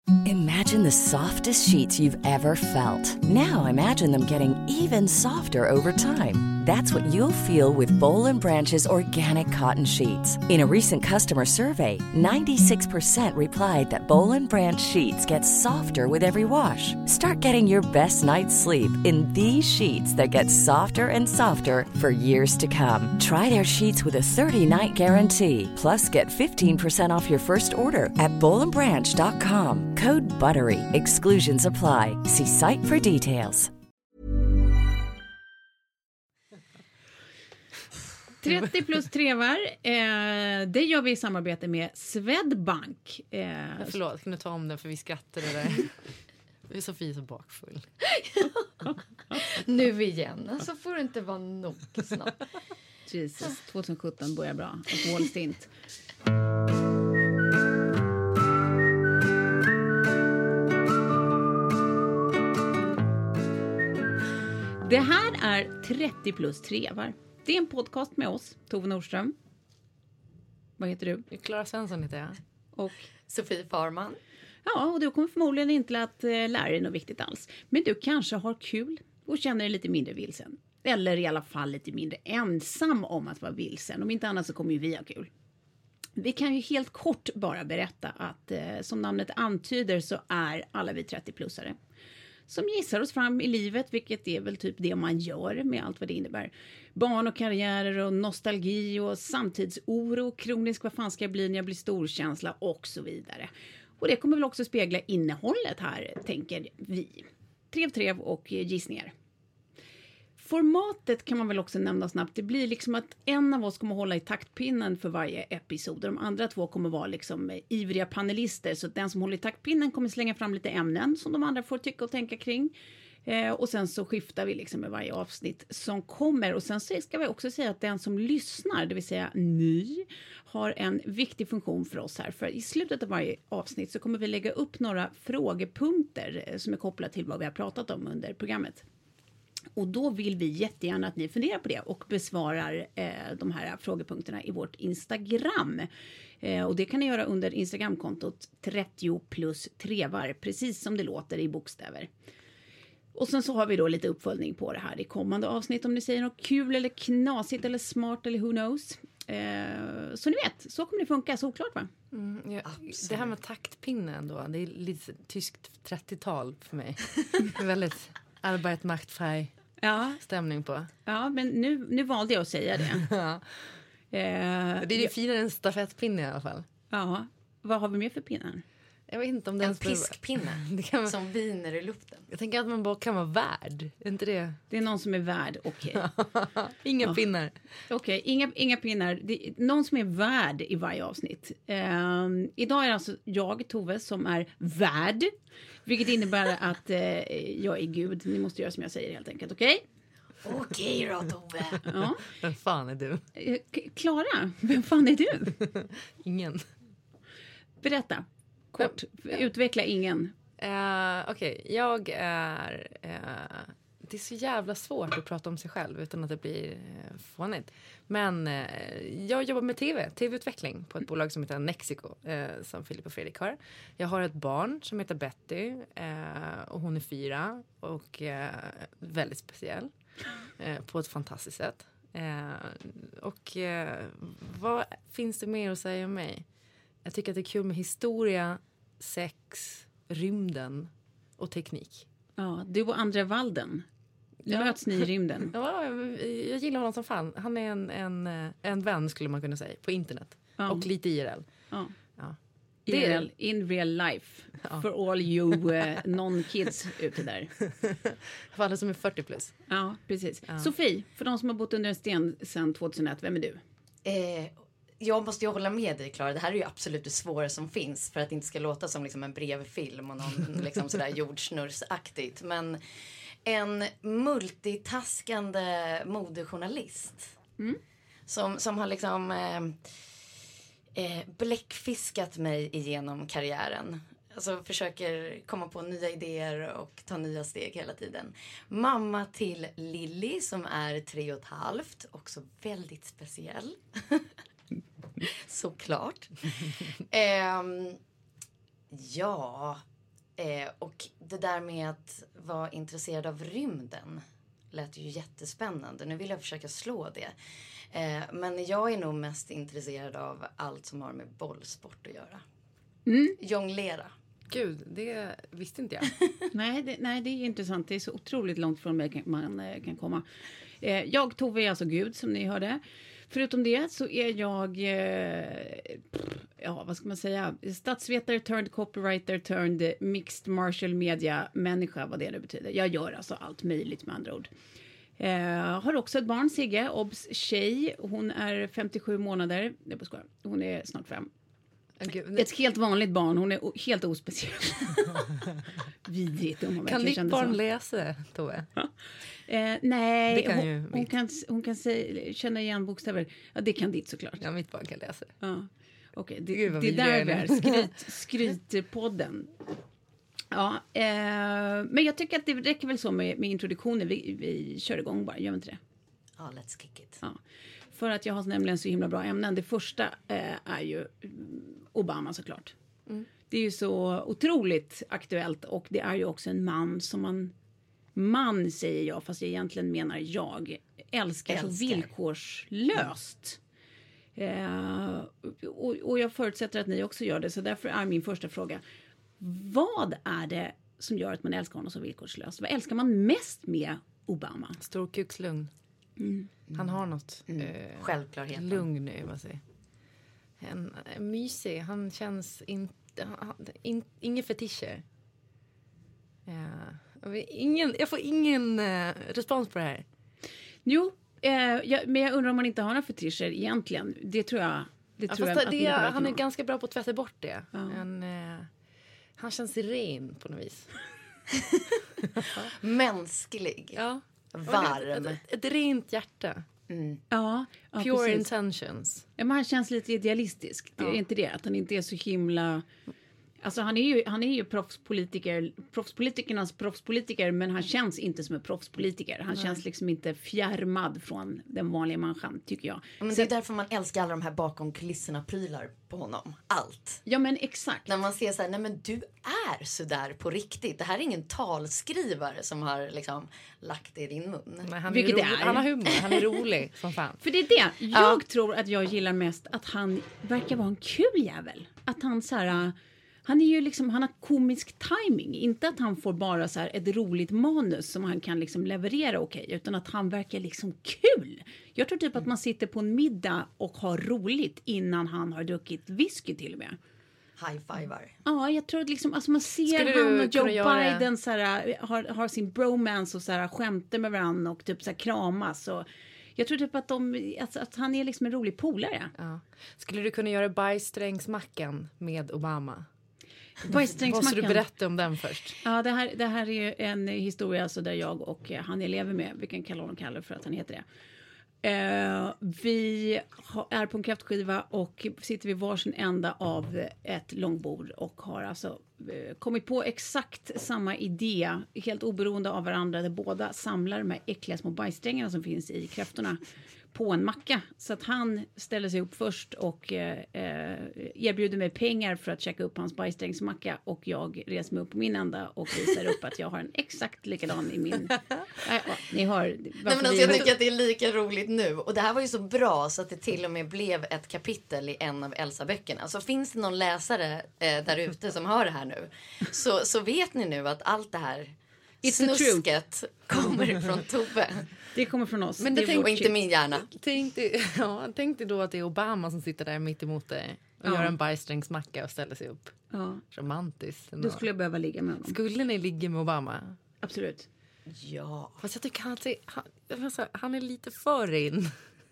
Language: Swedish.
Imagine the softest sheets you've ever felt. Now imagine them getting even softer over time. That's what you'll feel with Bowl and Branch's organic cotton sheets. In a recent customer survey, 96% replied that Bowl and Branch sheets get softer with every wash. Start getting your best night's sleep in these sheets that get softer and softer for years to come. Try their sheets with a 30-night guarantee. Plus, get 15% off your first order at bowlandbranch.com. Code BUTTERY. Exclusions apply. See site for details. 30 plus trevar, eh, det gör vi i samarbete med Swedbank. Eh, Förlåt, kan du ta om det för vi skrattade där. Vi är Sofie så bakfull. Nu igen. Alltså får det inte vara nog snabbt. Jesus, 2017 börjar bra. Och Wall Stint. Det här är 30 plus trevar. Det är en podcast med oss, Tove Nordström. Vad heter du? Klara Svensson heter jag. Och Sofie Farman. Ja, och du kommer förmodligen inte att eh, lära dig något viktigt alls. Men du kanske har kul och känner dig lite mindre vilsen. Eller i alla fall lite mindre ensam om att vara vilsen. Om inte annat så kommer ju vi ha kul. Vi kan ju helt kort bara berätta att eh, som namnet antyder så är alla vi 30-plussare som gissar oss fram i livet, vilket är väl typ det man gör med allt vad det innebär. Barn och karriärer och nostalgi och samtidsoro, kronisk vad fan ska jag bli när jag blir storkänsla och så vidare. Och det kommer väl också spegla innehållet här, tänker vi. Trev, trev och eh, gissningar. Formatet kan man väl också nämna snabbt. Det blir liksom att en av oss kommer hålla i taktpinnen för varje episod. De andra två kommer vara liksom eh, ivriga panelister. Så att den som håller i taktpinnen kommer slänga fram lite ämnen som de andra får tycka och tänka kring. Eh, och sen så skiftar vi liksom med varje avsnitt som kommer. Och sen så ska vi också säga att den som lyssnar, det vill säga ni, har en viktig funktion för oss här. För i slutet av varje avsnitt så kommer vi lägga upp några frågepunkter eh, som är kopplade till vad vi har pratat om under programmet. Och då vill vi jättegärna att ni funderar på det och besvarar eh, de här frågepunkterna i vårt Instagram. Eh, och det kan ni göra under Instagramkontot 30 plus trevar, precis som det låter i bokstäver. Och sen så har vi då lite uppföljning på det här i kommande avsnitt om ni säger något kul eller knasigt eller smart eller who knows. Eh, så ni vet, så kommer det funka. Såklart va? Mm, ja, det här med taktpinnen då, det är lite tyskt 30-tal för mig. väldigt Albert Machtfrei Ja, stämning på. ja men nu, nu valde jag att säga det. Ja. Eh, Det är ju finare än en stafettpinne i alla fall. ja, vad har vi mer för pinnar? Jag vet inte om det En piskpinne Det kan, vara- som viner i luften. jag tänker att man bara kan vara värd. Är inte det? Det är någon som är värd, okej. Inga Ja. pinnar. Okej, inga, inga pinnar. Det, är någon som är värd i varje avsnitt. Ehm, idag är det alltså jag, Tove, som är värd. Vilket innebär att eh, jag är Gud. Ni måste göra som jag säger helt enkelt, okej? Okej då Tove. Ja. Vem fan är du? Eh, Klara, vem fan är du? Ingen. Berätta. Kort. Utveckla ingen. Uh, Okej, jag är... eh, det är så jävla svårt att prata om sig själv utan att det blir eh, fånigt. Men eh, jag jobbar med tv, tv-utveckling på ett bolag som heter Nexico eh, som Filip och Fredrik har. Jag har ett barn som heter Betty eh, och hon är fyra och eh, väldigt speciell eh, på ett fantastiskt sätt. Eh, och eh, vad finns det mer att säga om mig? Jag tycker att det är kul med historia. sex, rymden och teknik. Ja, du och André Walden. Nu möts ni i rymden. Ja, jag gillar honom som fan. Han är en, en, en vän skulle man kunna säga, på internet. Ja. Och lite IRL. Ja. Ja. Det är in real life. For all you eh, non-kids ute där. För alla som är 40 plus. Ja, precis. Sofie, för de som har bott under en sten sedan 2001, vem är du? Eh, jag måste ju hålla med dig Klara. Det här är ju absolut det svåraste som finns för att det inte ska låta som liksom en brevfilm och någon liksom sådär jordsnurrsaktigt. Men en multitaskande modejournalist. Som, som har liksom eh, eh, bläckfiskat mig igenom karriären. Alltså försöker komma på nya idéer och ta nya steg hela tiden. Mamma till Lilly som är tre och ett halvt, också väldigt speciell. Såklart. Ehm, ja, eh, och det där med att vara intresserad av rymden lät ju jättespännande. Nu vill jag försöka slå det. Eh, men jag är nog mest intresserad av allt som har med bollsport att göra. Jonglera. Gud, det visste inte jag. Nej det, nej, det är intressant. Det är så otroligt långt från mig man eh, kan komma. Eh, jag, Tove, är alltså Gud, som ni hörde. Förutom det så är jag, eh, ja vad ska man säga, statsvetare turned copywriter turned mixed martial media människa, vad det nu betyder. Jag gör alltså allt möjligt med andra ord. Eh, har också ett barn, Sigge, obs tjej. Hon är 57 månader. Jag bara skojar. Hon är snart fem. Gud, Ett helt vanligt barn. Hon är helt ospeciell. Vidrigt. om hon kan ditt barn så. läsa Tove? Eh, nej, kan hon, hon, kan, hon kan säga, känna igen bokstäver. Ja, det kan ditt såklart. Ja, mitt barn kan läsa. Ja. Okej, det, Gud, det där vi är. Skryt, skrytpodden. Ja, eh, men jag tycker att det räcker väl så med, med introduktionen. Vi, vi kör igång bara, gör vi inte det? Ja, let's kick it. Ja. För att jag har nämligen så himla bra ämnen. Det första eh, är ju mm, Obama såklart. Det är ju så otroligt aktuellt och det är ju också en man som man, man säger jag, fast jag egentligen menar jag, älskar, så Älskar. villkorslöst. Eh, och, och jag förutsätter att ni också gör det, så därför är min första fråga. Vad är det som gör att man älskar honom så villkorslöst? Vad älskar man mest med Obama? Storkukslugn. Han har något eh, Självklarheten. lugn vad säger. En, en mysig. Han känns inte... In, inga fetischer. Ja. Jag vet- Ingen, jag får ingen eh, respons på det här. Jo, eh, jag, men jag undrar om man inte har några fetischer egentligen. Det tror jag. Det Ja, tror jag det, han är har. ganska bra på att tvätta bort det. En, eh, han känns ren på något vis. Mänsklig. Ja. Varm. Ett, ett, ett rent hjärta. Ja, ja Pure precis. intentions. Ja, men han känns lite idealistisk. Det är inte det? Att han inte är så himla... Alltså han är ju, han är ju proffspolitiker, proffspolitikernas proffspolitiker, men han känns inte som en proffspolitiker. Han känns liksom inte fjärmad från den vanliga människan, tycker jag. Ja, Men det är därför man älskar alla de här bakom kulisserna-prylar på honom. Allt. Ja, men exakt. När man ser så här, nej men du är sådär på riktigt. Det här är ingen talskrivare som har liksom lagt det i din mun. Men han, Vilket rolig, är. han har humor, han är rolig som fan. För det är det. Jag tror att jag gillar mest att han verkar vara en kul jävel. Att han så här... Han är ju liksom, han har komisk timing. Inte att han får bara så här ett roligt manus som han kan liksom leverera okej, utan att han verkar liksom kul. Jag tror typ att man sitter på en middag och har roligt innan han har druckit whisky till och med. High-fivar. Ja, jag tror att liksom, alltså man ser Skulle du han och Joe Biden så här, har, har sin bromance och så här, skämtar med varandra och typ så här, kramas. Och, jag tror typ att, de, alltså, att han är liksom en rolig polare. Ja. Skulle du kunna göra bajssträngsmackan med Obama? Måste du berätta om den först? Ja, det här, det här är en historia alltså där jag och eh, han jag lever med, vi kan kalla honom Kalle för att han heter det. Eh, vi är på en kräftskiva och sitter vid varsin ända av ett långbord och har alltså eh, kommit på exakt samma idé, helt oberoende av varandra, där båda samlar de här äckliga små bajssträngarna som finns i kräftorna på en macka. Så att han ställer sig upp först och eh, eh, erbjuder mig pengar för att checka upp hans bajssträngsmacka. Och jag reser mig upp på min ända och visar upp att jag har en exakt likadan i min... Äh, ni hör. Nej, men alltså, jag tycker att det är lika roligt nu. Och det här var ju så bra så att det till och med blev ett kapitel i en av Elsa-böckerna. Så finns det någon läsare eh, där ute som hör det här nu så, så vet ni nu att allt det här It's snusket kommer från Tove. Det kommer från oss. Men det, det och inte min hjärna. Tänk dig, ja, tänk dig då att det är Obama som sitter där mitt emot dig och ja. gör en bajssträngsmacka och ställer sig upp. Ja. Romantiskt. Då skulle jag behöva ligga med honom. Skulle ni ligga med Obama? Absolut. Ja. Fast jag tycker han, han, han är lite för in.